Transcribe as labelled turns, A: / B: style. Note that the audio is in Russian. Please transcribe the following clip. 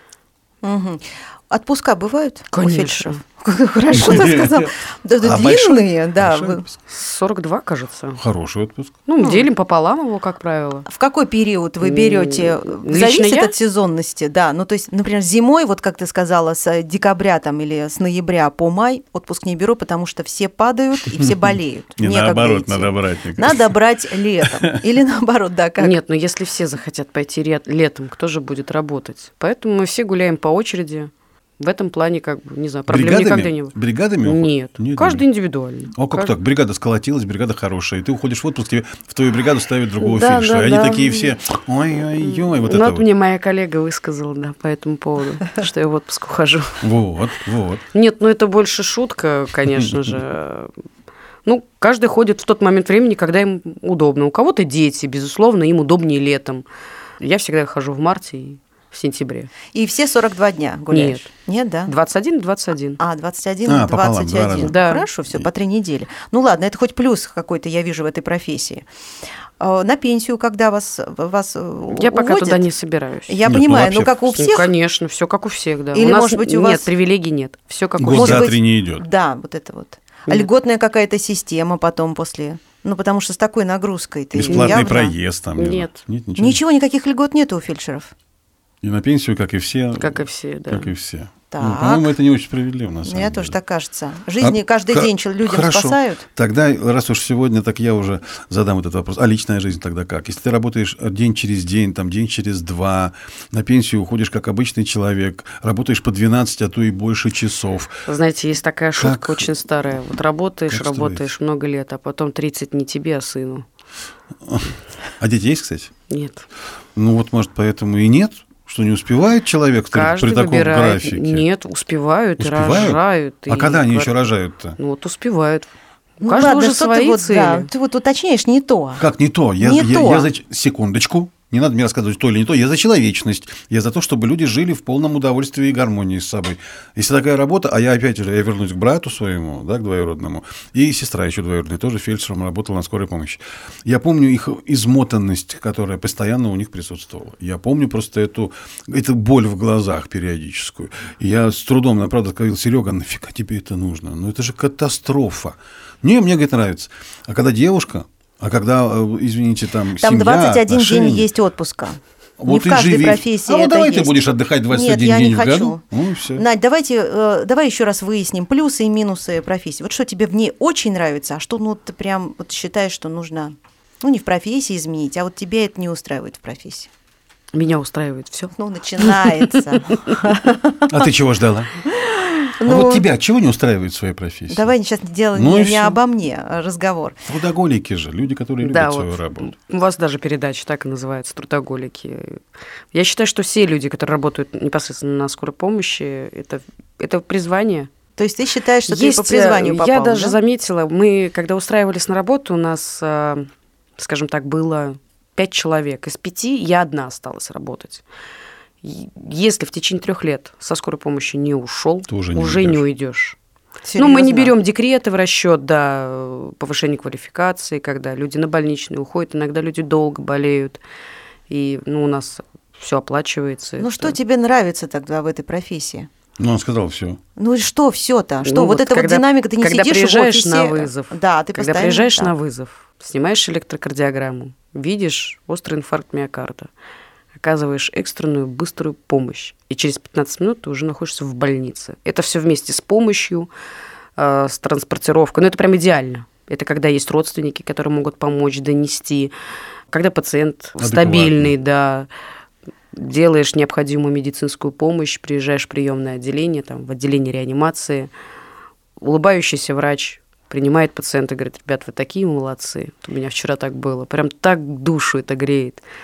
A: Мгм. Отпуска бывают? у
B: Конечно.
A: фельдшеров? Хорошо, ты сказал. Да, да,
C: А большой-
A: Длинные, да.
C: большой
A: вы-
C: отпуск?
B: 42, кажется.
C: Хороший отпуск.
B: Ну, делим пополам его, как правило.
A: В какой период вы
B: М,
A: берете?
B: лично
A: Зависит
B: я?
A: от сезонности, да. Ну, то есть, например, зимой, вот как ты сказала, с декабря там или с ноября по май отпуск не беру, потому что все падают и все болеют.
C: Не,
A: Некогда
C: наоборот,
A: идти.
C: надо брать. мне кажется.
A: Надо брать летом. Или наоборот, да, как?
B: Нет, но если все захотят пойти ре- летом, кто же будет работать? Поэтому мы все гуляем по очереди. В этом плане, как бы, не знаю, проблем никогда
C: Бригадами?
B: не было.
C: Бригадами? уходит?
B: Нет, каждый индивидуально.
C: О, как
B: Кажд-
C: так? Бригада сколотилась, бригада хорошая. И ты уходишь в отпуск, тебе в твою бригаду ставят другого
B: Да,
C: фельдшера.
B: да,
C: Они
B: да.
C: такие все, ой-ой-ой, вот
B: ну,
C: это
B: вот
C: вот.
B: мне моя коллега высказала, да, по этому поводу, что я в отпуск ухожу.
C: Вот, вот.
B: Нет, ну это больше шутка, конечно же. Ну, каждый ходит в тот момент времени, когда им удобно. У кого-то дети, безусловно, им удобнее летом. Я всегда хожу в марте и в сентябре.
A: И все 42 дня гуляешь? Нет, да.
B: 21 21.
A: А, 21,
C: А, пополам, два
A: 21.
C: раза.
B: Да.
A: Хорошо, все, по три недели. Ну ладно, это хоть плюс какой-то я вижу в этой профессии. Э, На пенсию, когда вас, вас Я
B: Я пока туда не собираюсь.
A: Я
C: Нет, ну,
A: понимаю,
C: вообще
A: ну как у
B: Ну,
A: всех...
B: конечно, все как у всех, да.
A: Или,
B: у нас
A: может быть, у
B: нет,
A: вас-
B: привилегий нет. Все как у
C: Год
B: всех.
A: Может
C: за
A: быть,
C: три не идет.
A: Да, вот это вот. А
B: Нет.
A: льготная какая-то система потом после... Ну, потому что с такой нагрузкой ты
C: Бесплатный
A: явно-
C: проезд там. не
B: Нет.
C: знаю. Нет, ничего.
A: Ничего, никаких льгот нету у фельдшеров.
C: И на пенсию, как и все.
B: Как и все, да.
C: Как и все. Ну,
A: Так.
C: по-моему, это не очень справедливо, на самом
A: Мне
C: деле.
A: тоже так кажется. Жизни
C: А,
A: каждый
C: ка-
A: день чел- людям
C: хорошо.
A: спасают.
C: Тогда, раз уж сегодня, так я уже задам этот вопрос. А личная жизнь тогда как? Если ты работаешь э, день через день, там день через два, на пенсию уходишь как обычный человек, работаешь по 12, а то и больше часов.
B: Знаете, есть такая шутка
C: Как-
B: очень старая. Вот работаешь,
C: как строить?
B: работаешь много лет, а потом 30 не тебе, а сыну.
C: А дети есть, кстати?
B: Нет.
C: Ну вот, может, поэтому и нет, что не успевает человек при-
B: Каждый
C: при таком
B: выбирает.
C: графике.
B: Нет, успевают,
C: Успевают?
B: и рожают.
C: А
B: и
C: когда они
B: говорят,
C: еще рожают-то?
B: Ну вот успевают. У
A: Ну
B: каждого
A: ладно,
B: уже
A: что
B: свои
A: ты вот,
B: цели.
A: да, ты вот уточняешь не то.
C: Как не то? Я,
A: Не
C: я-
A: то.
C: я за ч- секундочку. Не надо мне рассказывать, то или не то. Я за человечность. Я за то, чтобы люди жили в полном удовольствии и гармонии с собой. Если такая работа, а я опять же, я вернусь к брату своему, да, к двоюродному, и сестра еще двоюродная, тоже фельдшером работала на скорой помощи. Я помню их измотанность, которая постоянно у них присутствовала. Я помню просто эту, эту боль в глазах периодическую. И я с трудом, правда, сказал, Серега, нафига тебе это нужно? Ну, это же катастрофа. Не, мне, говорит, нравится. А когда девушка, а когда, э, извините, там
A: Там
C: семья,
A: 21
C: отношения,
A: день есть отпуска.
C: вот
A: не в
C: и
A: каждой
C: живи.
A: профессии
C: А вот
A: это
C: давай ты
A: есть.
C: будешь отдыхать 21
A: Нет, я
C: день
A: не
C: в
A: хочу.
C: году. Ну, и все.
A: Надь, давайте, э, давай еще раз выясним плюсы и минусы профессии. Вот что тебе в ней очень нравится, а что ну ты прям вот считаешь, что нужно, ну не в профессии изменить, а вот тебя это не устраивает в профессии.
B: Меня устраивает все.
A: Ну начинается.
C: А ты чего ждала? А
A: Ну,
C: вот тебя чего не устраивает в своей профессии?
A: Давай сейчас делаем
C: Ну и
A: не,
C: всё.
A: обо мне а разговор.
C: Трудоголики же, люди, которые любят
B: Да,
C: свою
B: вот.
C: работу.
B: У вас даже передача так и называется «Трудоголики». Я считаю, что все люди, которые работают непосредственно на скорой помощи, это, это призвание.
A: То есть ты считаешь, что ты по призванию попал?
B: э, Я даже
A: да?
B: заметила, мы, когда устраивались на работу, у нас, э, скажем так, было пять человек. Из пяти я одна осталась работать. И Если в течение трех лет со скорой помощи не ушел,
C: То уже не
B: не
C: уйдешь.
B: уйдешь. Ну, мы не
A: Серьёзно?
B: берем декреты в расчет, да, э, повышение квалификации, когда люди на больничные уходят, иногда люди долго болеют, и ну, у нас все оплачивается.
A: Ну
B: это-
A: что тебе нравится тогда в этой профессии?
C: Ну, он сказал все.
A: Ну и что все-то? Что
B: Ну,
A: вот,
B: вот
A: эта
B: когда-
A: вот динамика, ты не
B: когда
A: сидишь
B: приезжаешь
A: в офисе.
B: на вызов.
A: Да, ты
B: Когда
A: постоянно
B: приезжаешь
A: там.
B: на вызов, снимаешь электрокардиограмму, видишь острый инфаркт миокарда, оказываешь экстренную быструю помощь, и через 15 минут ты уже находишься в больнице. Это все вместе с помощью, э, с транспортировкой. Ну, это прям идеально. Это когда есть родственники, которые могут помочь донести, когда пациент
C: Адекватный.
B: стабильный, да, делаешь необходимую медицинскую помощь, приезжаешь в приемное отделение, там, в отделение реанимации, улыбающийся врач принимает пациента, говорит, ребят, вы такие молодцы, у меня вчера так было, прям так душу это греет.